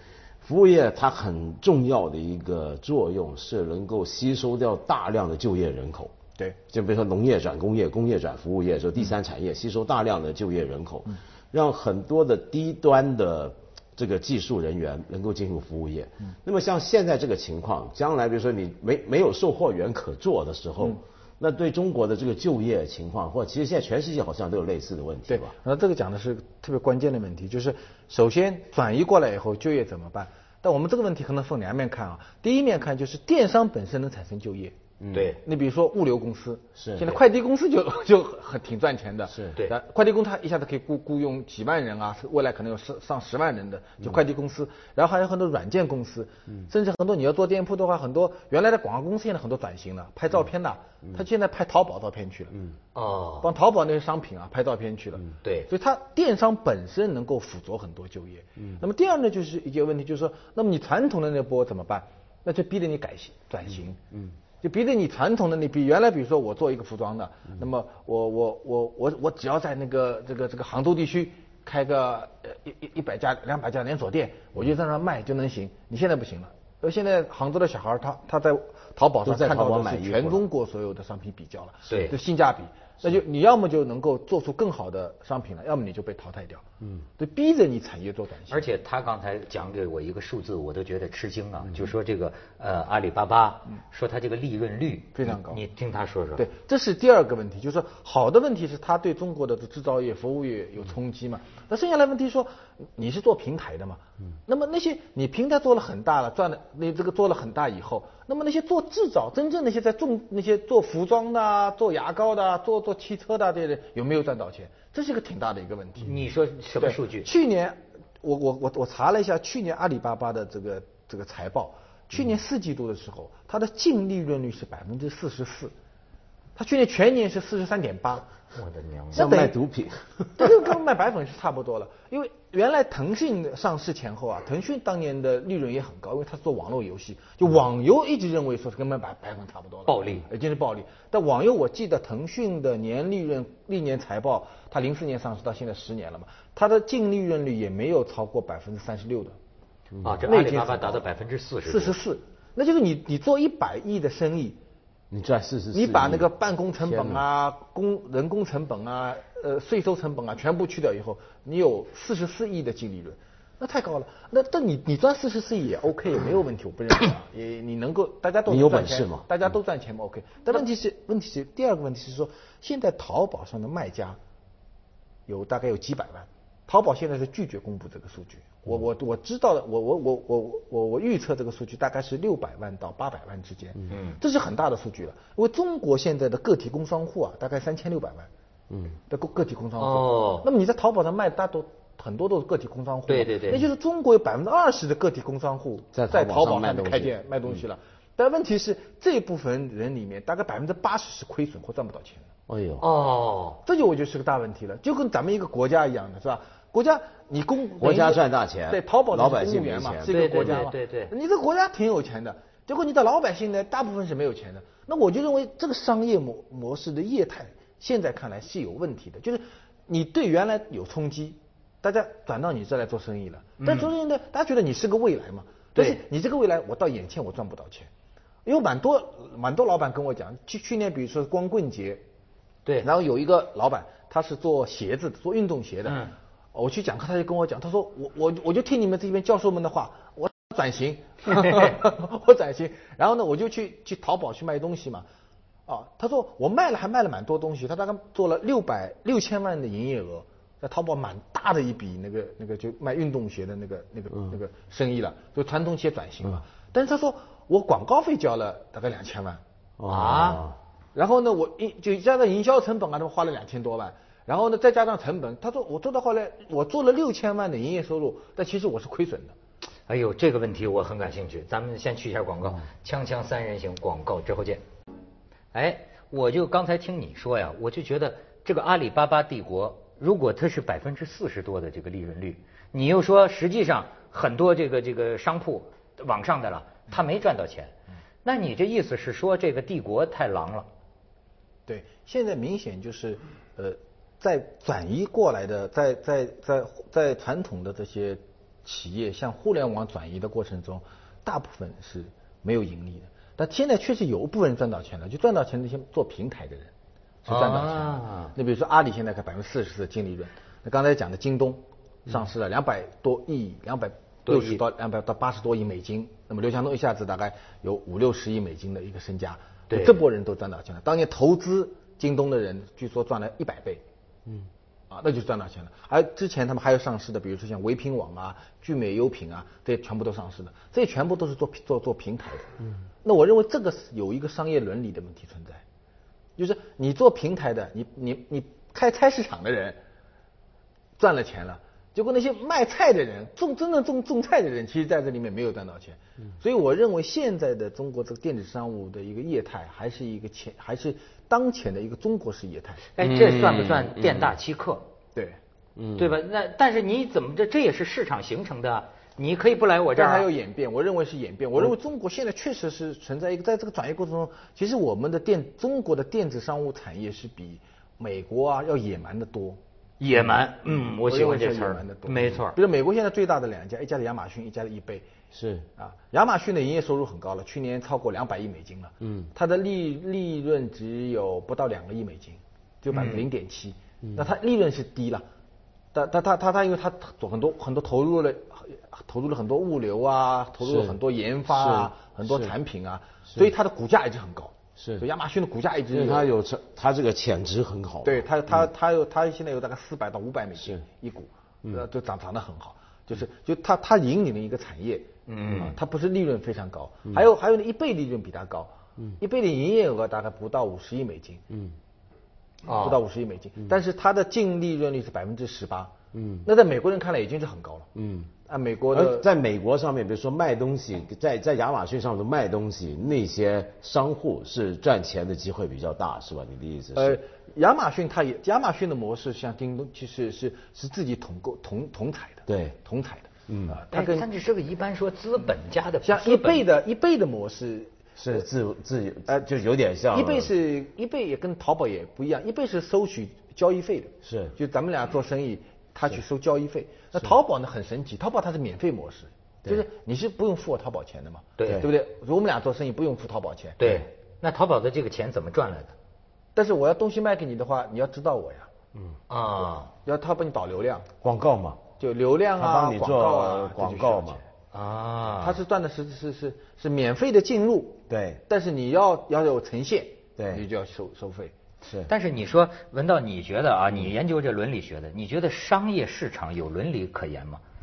服务业它很重要的一个作用是能够吸收掉大量的就业人口。对，就比如说农业转工业、工业转服务业，嗯就第三产业吸收大量的就业人口，让很多的低端的这个技术人员能够进入服务业。嗯那么像现在这个情况，将来比如说你没没有售货员可做的时嗯候，那对中国的这个就业情况，或者其实现在全世界好像都有类似的问题对吧？那这个讲的是特别关键的问题，就是首先转移过来以后就业怎么办？但我们这个问题可能分两面看啊。第一面看就是电商本身能产生就业，对，你比如说物流公司，是现在快递公司就就很挺赚钱的，是对呃快递公司它一下子可以雇雇佣几万人啊，是未来可能有上上十万人的，嗯就快递公司，然后还有很多软件公司，甚至很多你要做店铺的话，很多原来的广告公司现在很多转型了，拍照片的，嗯他现在拍淘宝照片去了，哦，帮淘宝那些商品啊拍照片去了。嗯对所以它电商本身能够辅佐很多就业。嗯，那么第二呢，就是一个问题，就是说，那么你传统的那波怎么办？那就逼着你改型转型。嗯。就逼着你传统的，你比原来，比如说我做一个服装的，嗯那么我我我我我只要在那个这个这个杭州地区开个呃一一一百家两百家连锁店，我就在那卖就能行。你现在不行了，因为现在杭州的小孩儿他他在淘宝都上在看淘宝到的买是衣服全了中国所有的商品比较了，对就性价比，那就你要么就能够做出更好的商品来，要么你就被淘汰掉。嗯，就逼着你产业做转型。而且他刚才讲给我一个数字，我都觉得吃惊嗯啊，就说这个呃阿里巴巴，说它这个利润率非常高你你听他说说。对，，这是第二个问题，就是说好的问题是它对中国的制造业、服务业有冲击嘛。那剩下来问题说，你是做平台的嘛？嗯那么那些你平台做了很大了，赚了你这个做了很大以后，那么那些做制造，真正那些在重那些做服装的、啊、做牙膏的、啊、做做汽车的、啊、这些人有没有赚到钱？这是一个挺大的一个问题。你说什么对数据？去年我我我我查了一下去年阿里巴巴的这个这个财报，去嗯年四季度的时候，它的净利润率是百分之四十四，它去年全年是四十三点八。我的娘！像卖毒品，这就跟卖白粉是差不多了，因为原来腾讯上市前后啊，腾讯当年的利润也很高，因为它是做网络游戏，就网游一直认为说是跟卖白白粉差不多了，暴利已经是暴利。但网游我记得腾讯的年利润历年财报，它零四年上市到现在十年了嘛，它的净利润率也没有超过百分之三十六的，啊，这嗯那阿已里经巴巴很高达到了百分之四十，四十四，那就是你你做一百亿的生意，你赚四十，你把那个办公成本啊、工人工成本啊、呃税收成本啊全部去掉以后，你有四十四亿的净利润，那太高了。那但你你赚四十四亿也 OK，也没有问题，我不认为啊，也你能够大家都你有赚本钱事嘛嗯大家都赚钱嘛 OK。但问题是问题是第二个问题是说，现在淘宝上的卖家有大概有几百万。淘宝现在是拒绝公布这个数据，嗯我我我知道的，我我我我我我预测这个数据大概是六百万到八百万之间，嗯，这是很大的数据了，因为中国现在的个体工商户啊，大概三千六百万，嗯，的个个体工商户，哦那么你在淘宝上卖，大多很多都是个体工商户嘛，对对对也就是中国有百分之二十的个体工商户在在淘淘宝宝上卖上面东开西嗯店卖东西了，但问题是这部分人里面，大概百分之八十是亏损或赚不到钱的。哎呦，哦，这就我觉得是个大问题了，就跟咱们一个国家一样的是吧？国家你公国家赚大钱对淘宝的老百姓公务员嘛没，钱是一个国家嘛，对对对对你这个国家挺有钱的，结果你的老百姓呢，大部分是没有钱的。那我就认为这个商业模模式的业态，现在看来是有问题的，就是你对原来有冲击，大家转到你这来做生意了，嗯但做生意呢，大家觉得你是个未来嘛，但是对你这个未来我到眼前我赚不到钱，有蛮多蛮多老板跟我讲，去去年比如说光棍节。对，然后有一个老板，他是做鞋子的，做运动鞋的。嗯我去讲课，他就跟我讲，他说我我我就听你们这边教授们的话，我转型，我转型。然后呢，我就去去淘宝去卖东西嘛。啊，他说我卖了还卖了蛮多东西，他大概做了六百六千万的营业额，在淘宝蛮大的一笔那个那个就卖运动鞋的那个那个、那个生意了，就传统企业转型嘛。但是他说我广告费交了大概两千万。啊，然后呢，我一就加上营销成本啊，他们花了两千多万，然后呢再加上成本，他说我做到后来我做了六千万的营业收入，但其实我是亏损的。哎呦，这个问题我很感兴趣，咱们先去一下广嗯告，锵锵三人行广告之后见。哎，我就刚才听你说呀，我就觉得这个阿里巴巴帝国，如果它是百分之四十多的这个利润率，你又说实际上很多这个这个商铺往上的了，嗯他没赚到钱。那你这意思是说这个帝国太狼了？对，现在明显就是，呃，在转移过来的，在在在在传统的这些企业向互联网转移的过程中，大部分是没有盈利的。但现在确实有部分人赚到钱了，就赚到钱的那些做平台的人是赚到钱了。啊那比如说阿里现在开百分之四十的净利润，那刚才讲的京东上市了两百多亿，两百嗯多六亿十到两百到八十多亿美金，那么刘强东一下子大概有五六十亿美金的一个身家，对这波人都赚到钱了。当年投资京东的人，据说赚了一百倍，嗯，啊，那就赚到钱了。而之前他们还有上市的，比如说像唯品网啊、聚美优品啊，这些全部都上市的，这些全部都是做做做平台的。嗯，那我认为这个是有一个商业伦理的问题存在。就是你做平台的，你你你开菜市场的人赚了钱了，结果那些卖菜的人、种真正种种菜的人，其实在这里面没有赚到钱。所以我认为现在的中国这个电子商务的一个业态，还是一个前还是当前的一个中国式业态。哎，这算不算店大欺客？对，嗯对吧？那但是你怎么这这也是市场形成的啊，你可以不来我这儿、但啊。还有演变，我认为是演变。我认为中国现在确实是存在一个，在这个转移过程中，其实我们的电中国的电子商务产业是比美国啊要野蛮的多。野蛮，嗯，我喜欢这词我认为是野儿蛮的，多没错儿比。如美国现在最大的两家，一家是亚马逊，一家是易贝。是啊，亚马逊的营业收入很高了，去年超过两百亿美金了。嗯，它的利利润只有不到两个亿美金，就百分之零点七。那它利润是低了，但它它它它，因为它做很多很多投入了，投入了很多物流啊，投入了是很多研发啊，是很多是产品啊，所以它的股价一直很高。是所以亚马逊的股价一因为直它有成它这个潜质很好嘛。对它，它它有它现在有大概四百到五百美金是一股，呃，就涨涨得很好。就是就它它引领了一个产业，嗯、它不是利润非常高，还有还有一倍利润比它高，嗯，一倍的营业额大概不到五十亿美金，嗯，啊不到五十亿美金，但是它的净利润率是百分之十八，嗯，那在美国人看来已经是很高了，嗯，啊，美国而的在美国上面，比如说卖东西，在在亚马逊上面卖东西，那些商户是赚钱的机会比较大，是吧？你的意思是？呃，亚马逊它也亚马逊的模式像京东其实是是自己统购统统采的，对统采的，嗯，啊，它但跟但是这个一般说资本家的像资一本倍的一倍的模式，是自自由，呃，就有点像一倍是一倍也跟淘宝也不一样，一倍是收取交易费的，是就咱们俩做生意，他去收交易费。那淘宝呢很神奇，淘宝它是免费模式，就是你是不用付我淘宝钱的嘛，对对不对？我们俩做生意不用付淘宝钱，对。那淘宝的这个钱怎么赚来的？但是我要东西卖给你的话，你要知道我呀，啊要他帮你导流量，广告嘛，就流量他啊帮，你广告做啊，这就广需要告嘛钱，啊，他是赚的是是是是免费的进入，对但是你要要有呈现，对你就要收收费。是但是你说，文道，你觉得啊，你研究这伦理学的，你觉得商业市场有伦理可言吗？